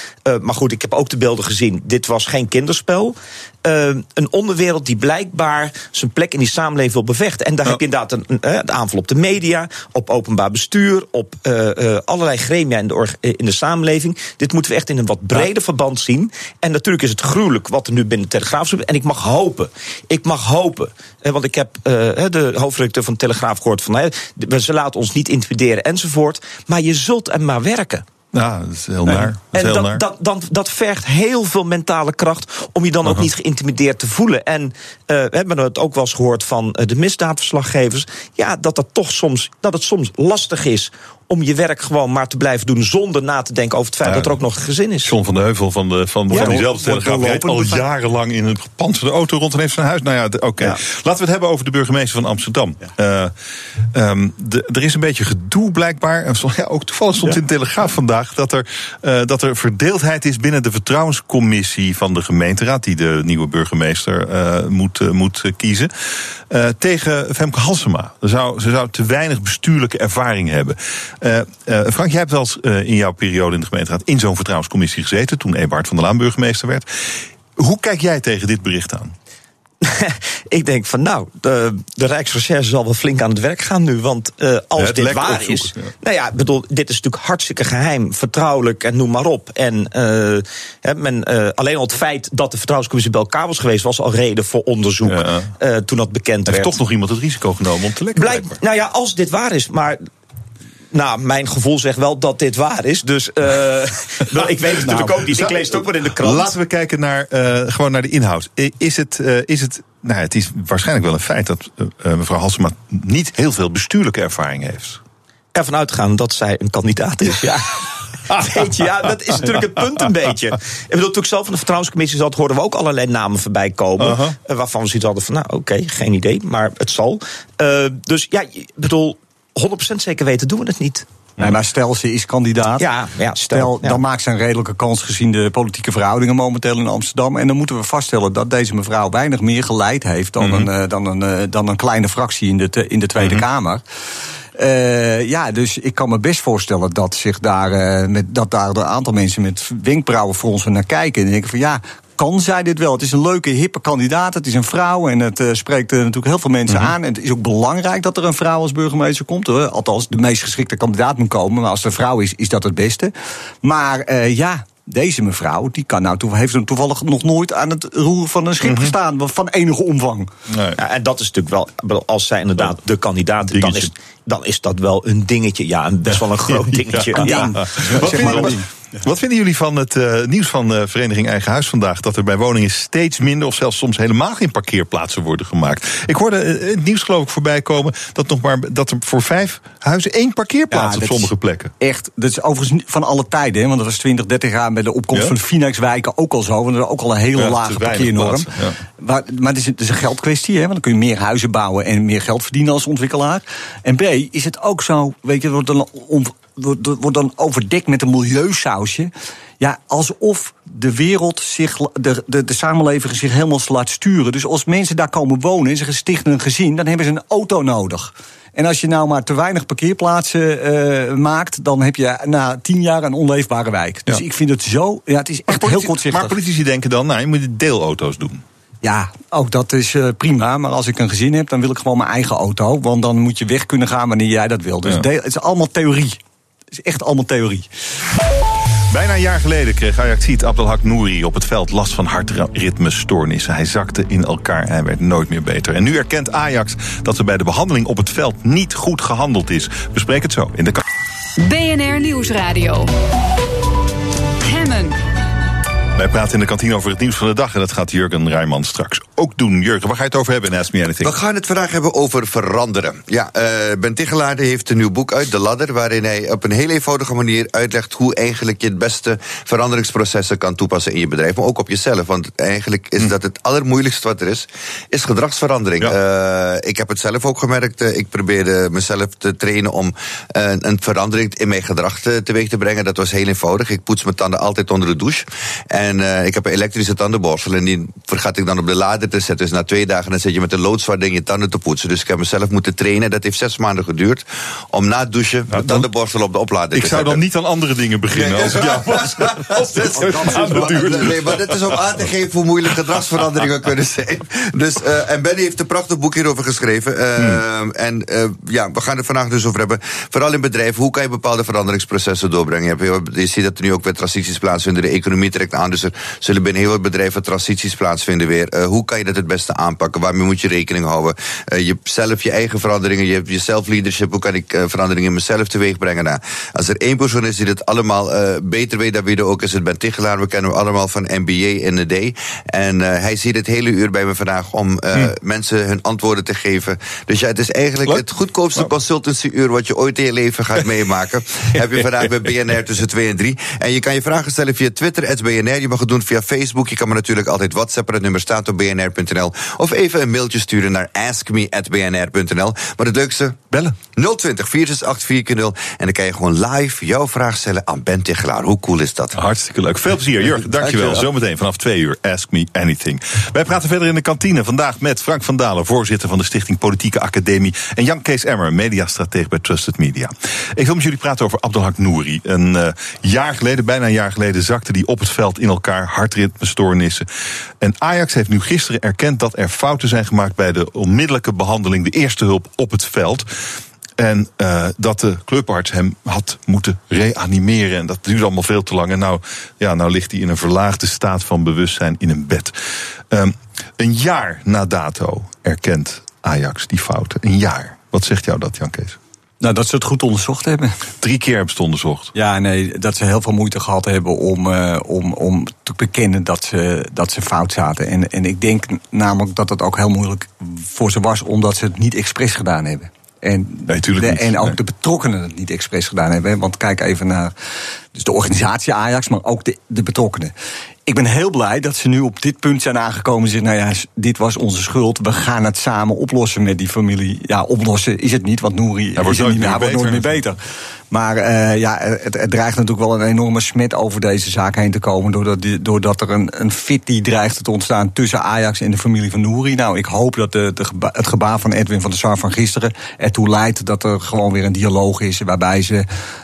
Eh, maar goed, ik heb ook de beelden gezien. Dit was geen kinderspel. Eh, een onderwereld die blijkbaar zijn plek in die samenleving wil bevechten. En daar heb je inderdaad een, aanval op de media, op openbaar bestuur, op allerlei gremia in de, in de samenleving. Dit moeten we echt in een wat breder verband zien. En natuurlijk is het gruwelijk wat er nu binnen de Telegraaf. En ik mag hopen, ik mag hopen, eh, want ik heb eh, de hoofdredacteur van de Telegraaf gehoord van de- ze laten ons niet intimideren enzovoort. Maar je zult er maar werken. Ja, dat is heel naar. Dat En heel dat, naar. dat, dan, dat vergt heel veel mentale kracht om je dan ook niet geïntimideerd te voelen. En eh, we hebben het ook wel eens gehoord van de misdaadverslaggevers. Ja, dat, dat, toch soms, dat het soms lastig is om je werk gewoon maar te blijven doen zonder na te denken over het feit Ja. dat er ook nog een gezin is. John van de Heuvel van, de, van, Ja, van diezelfde telegraaf rijdt al jarenlang in een gepantserde auto rond en heeft zijn huis. Nou ja, oké. Laten we het hebben over de burgemeester van Amsterdam. Eh, ehm, de- er is een beetje gedoe blijkbaar. En ja, ook toevallig stond in de telegraaf vandaag dat er, eh, dat er verdeeldheid is binnen de vertrouwenscommissie van de gemeenteraad, die de nieuwe burgemeester eh, moet, moet kiezen. tegen Femke Halsema. Ze zou, ze zou te weinig bestuurlijke ervaring hebben. Eh, eh, Frank, jij hebt wel eens eh, in jouw periode in de gemeenteraad in zo'n vertrouwenscommissie gezeten. toen Eberhard van der Laan burgemeester werd. Hoe kijk jij tegen dit bericht aan? Ik denk van nou, de, de Rijksrecherche zal wel flink aan het werk gaan nu. Want als Ja, dit waar is. ja. Nou ja, bedoel, dit is natuurlijk hartstikke geheim, vertrouwelijk en noem maar op. En men, alleen al het feit dat de vertrouwenscommissie bij elkaar was geweest, was al reden voor onderzoek. toen dat bekend Heeft werd. toch nog iemand het risico genomen om te lekken? Blijk, nou ja, als dit waar is, maar. Nou, mijn gevoel zegt wel dat dit waar is. Dus eh, ik weet het natuurlijk ook niet. Ik lees het ook wel in de krant. Laten we kijken naar, eh, gewoon naar de inhoud. Is het, eh, is het, nou, het is waarschijnlijk wel een feit dat mevrouw Halsema niet heel veel bestuurlijke ervaring heeft. ervan uitgaan dat zij een kandidaat is. Ja. Weet je, ja, dat is natuurlijk het punt een beetje. Ik bedoel, toen ik zelf van de vertrouwenscommissie zat, hoorden we ook allerlei namen voorbij komen. Uh-huh. Waarvan we zoiets hadden van, nou oké, geen idee, maar het zal. Dus ja, ik bedoel, 100% zeker weten doen we het niet. Nee, maar stel ze is kandidaat. Ja, ja, stel, stel, ja. dan maakt ze een redelijke kans gezien de politieke verhoudingen momenteel in Amsterdam. En dan moeten we vaststellen dat deze mevrouw weinig meer geleid heeft dan, Mhm. een, eh, dan, een, eh, dan een kleine fractie in de, in de Tweede Mhm. Kamer. Eh, ja, dus ik kan me best voorstellen dat, zich daar, eh, met, dat daar een aantal mensen met wenkbrauwen fronsen naar kijken. En denken van ja. Kan zij dit wel? Het is een leuke, hippe kandidaat. Het is een vrouw en het eh, spreekt natuurlijk heel veel mensen Mhm. aan. En het is ook belangrijk dat er een vrouw als burgemeester komt. Hoor. Althans, de meest geschikte kandidaat moet komen. Maar als er een vrouw is, is dat het beste. Maar eh, ja, deze mevrouw die kan nou, heeft toevallig nog nooit aan het roeren van een schip Mhm. gestaan. Van enige omvang. Ja, en dat is natuurlijk wel, als zij inderdaad de kandidaat is, dan is, dan is dat wel een dingetje. Ja, een best wel een groot dingetje. Ja. Ja. Wat, Zeg maar wat, vinden jullie van het eh, nieuws van de Vereniging Eigen Huis vandaag? Dat er bij woningen steeds minder of zelfs soms helemaal geen parkeerplaatsen worden gemaakt. Ik hoorde eh, het nieuws geloof ik voorbij komen dat, nog maar, dat er voor vijf huizen één parkeerplaats Ja, op sommige plekken. Echt, dat is overigens van alle tijden. Hè, want dat was 20, 30 jaar bij de opkomst Ja? van de Finex-wijken ook al zo. Want er ook al een hele Ja, lage parkeernorm. Maar, maar het, is, het is een geldkwestie. Hè, want dan kun je meer huizen bouwen en meer geld verdienen als ontwikkelaar. En B, is het ook zo, weet je, wordt dan, om, wordt, wordt dan overdekt met een milieusausje. Ja, alsof de wereld zich, de, de, de samenleving zich helemaal laat sturen. Dus als mensen daar komen wonen en ze stichten een gezin, dan hebben ze een auto nodig. En als je nou maar te weinig parkeerplaatsen eh, maakt, dan heb je na tien jaar een onleefbare wijk. Dus Ja. ik vind het zo. Ja, het is echt heel kortzichtig. maar politici denken dan, nou, je moet deelauto's doen. Ja, ook dat is eh, prima. Maar als ik een gezin heb, dan wil ik gewoon mijn eigen auto. Want dan moet je weg kunnen gaan wanneer jij dat wil. Dus Ja. deel- het is allemaal theorie. Is echt allemaal theorie. Bijna een jaar geleden kreeg Ajaxiet Abdelhak Nouri op het veld last van hartritmestoornissen. Hij zakte in elkaar en werd nooit meer beter. En nu erkent Ajax dat er bij de behandeling op het veld niet goed gehandeld is. Bespreek het zo in de BNR Nieuwsradio. Wij praten in de kantine over het nieuws van de dag. En dat gaat Jurgen Rijman straks ook doen. Jurgen, waar ga je het over hebben in Ask Me Anything? We gaan het vandaag hebben over veranderen. Ja, eh, Ben Tichelaar heeft een nieuw boek uit, De Ladder, waarin hij op een heel eenvoudige manier uitlegt hoe eigenlijk je het beste veranderingsprocessen kan toepassen in je bedrijf, maar ook op jezelf. Want eigenlijk is dat het allermoeilijkste wat er is, is gedragsverandering. Eh, ik heb het zelf ook gemerkt. eh, ik probeerde mezelf te trainen om een verandering in mijn gedrag te, teweeg te brengen. Dat was heel eenvoudig. Ik poets mijn tanden altijd onder de douche. En eh, ik heb een elektrische tandenborstel en die vergat ik dan op de lader te zetten. Dus na twee dagen dan zit je met een loodzwaard ding je tanden te poetsen. Dus ik heb mezelf moeten trainen. Dat heeft zes maanden geduurd om na het douchen mijn tandenborstel op de oplader Ik te zou zetten. dan niet aan andere dingen beginnen als ik jou was. Als dit zo maanden duurt. Nee, maar dit is om aan te geven hoe moeilijk gedragsveranderingen kunnen zijn. Dus, eh, en Benny heeft een prachtig boek hierover geschreven. Eh, En eh, ja, we gaan het vandaag dus over hebben. Vooral in bedrijven, hoe kan je bepaalde veranderingsprocessen doorbrengen? Je, hebt- je ziet dat er nu ook weer transities plaatsvinden. De economie trekt aan, dus er zullen binnen heel veel bedrijven transities plaatsvinden weer. Eh, hoe kan je dat het beste aanpakken? Waarmee moet je rekening houden? Eh, je, zelf je eigen veranderingen, je, je self-leadership. Hoe kan ik eh, veranderingen in mezelf teweeg brengen? Nou, als er één persoon is die dit allemaal beter weet dan wie er ook is, het Ben Tichelaar. We kennen hem allemaal van MBA in de D. En hij zit het hele uur bij me vandaag om eh, mensen hun antwoorden te geven. Dus ja, het is eigenlijk het goedkoopste consultancy-uur wat je ooit in je leven gaat meemaken. Heb je vandaag bij BNR tussen 2 en 3. En je kan je vragen stellen via Twitter, BNR. Je mag het doen via Facebook. Je kan me natuurlijk altijd WhatsAppen. Het nummer staat op bnr.nl. Of even een mailtje sturen naar askme.bnr.nl. Maar het leukste, bellen. 020 468 4 En dan kan je gewoon live jouw vraag stellen aan Ben Tichelaar. Hoe cool is dat? Hartstikke leuk. Veel plezier, Jurgen. Dankjewel. Dankjewel. Zometeen vanaf twee uur. Ask me anything. Wij praten verder in de kantine. Vandaag met Frank van Dalen, voorzitter van de Stichting Politieke Academie. En Jan Kees Emmer, mediastratege bij Trusted Media. Ik wil met jullie praten over Abdelhak Nouri. Een eh, jaar geleden, bijna een jaar geleden, zakte die op het veld in elkaar. Hartritmestoornissen. En Ajax heeft nu gisteren erkend dat er fouten zijn gemaakt bij de onmiddellijke behandeling, de eerste hulp op het veld. En eh, dat de clubarts hem had moeten reanimeren. En dat duurde allemaal veel te lang. En nou, ja, nou ligt hij in een verlaagde staat van bewustzijn in een bed. Ehm, een jaar na dato erkent Ajax die fouten. Een jaar. Wat zegt jou dat, Jan Kees? Nou, dat ze het goed onderzocht hebben. Drie keer hebben ze het onderzocht. Ja, nee, dat ze heel veel moeite gehad hebben om, eh, om, om te bekennen dat ze, dat ze fout zaten. En, en ik denk namelijk dat het ook heel moeilijk voor ze was, omdat ze het niet expres gedaan hebben. En, Nee, de, niet. en ook Nee. de betrokkenen het niet expres gedaan hebben. Want kijk even naar dus de organisatie Ajax, maar ook de, de betrokkenen. ik ben heel blij dat ze nu op dit punt zijn aangekomen. Zeggen, nou ja, dit was onze schuld. We gaan het samen oplossen met die familie. Ja, oplossen is het niet, want Nouri wordt nooit niet meer, meer hij wordt nooit meer beter. Maar eh, ja, het, het dreigt natuurlijk wel een enorme smet over deze zaak heen te komen. Doordat, die- doordat er een, een fit die dreigt te ontstaan tussen Ajax en de familie van Nouri. Nou, ik hoop dat de, het gebaar van Edwin van der Sar van gisteren ertoe leidt dat er gewoon weer een dialoog is. Waarbij ze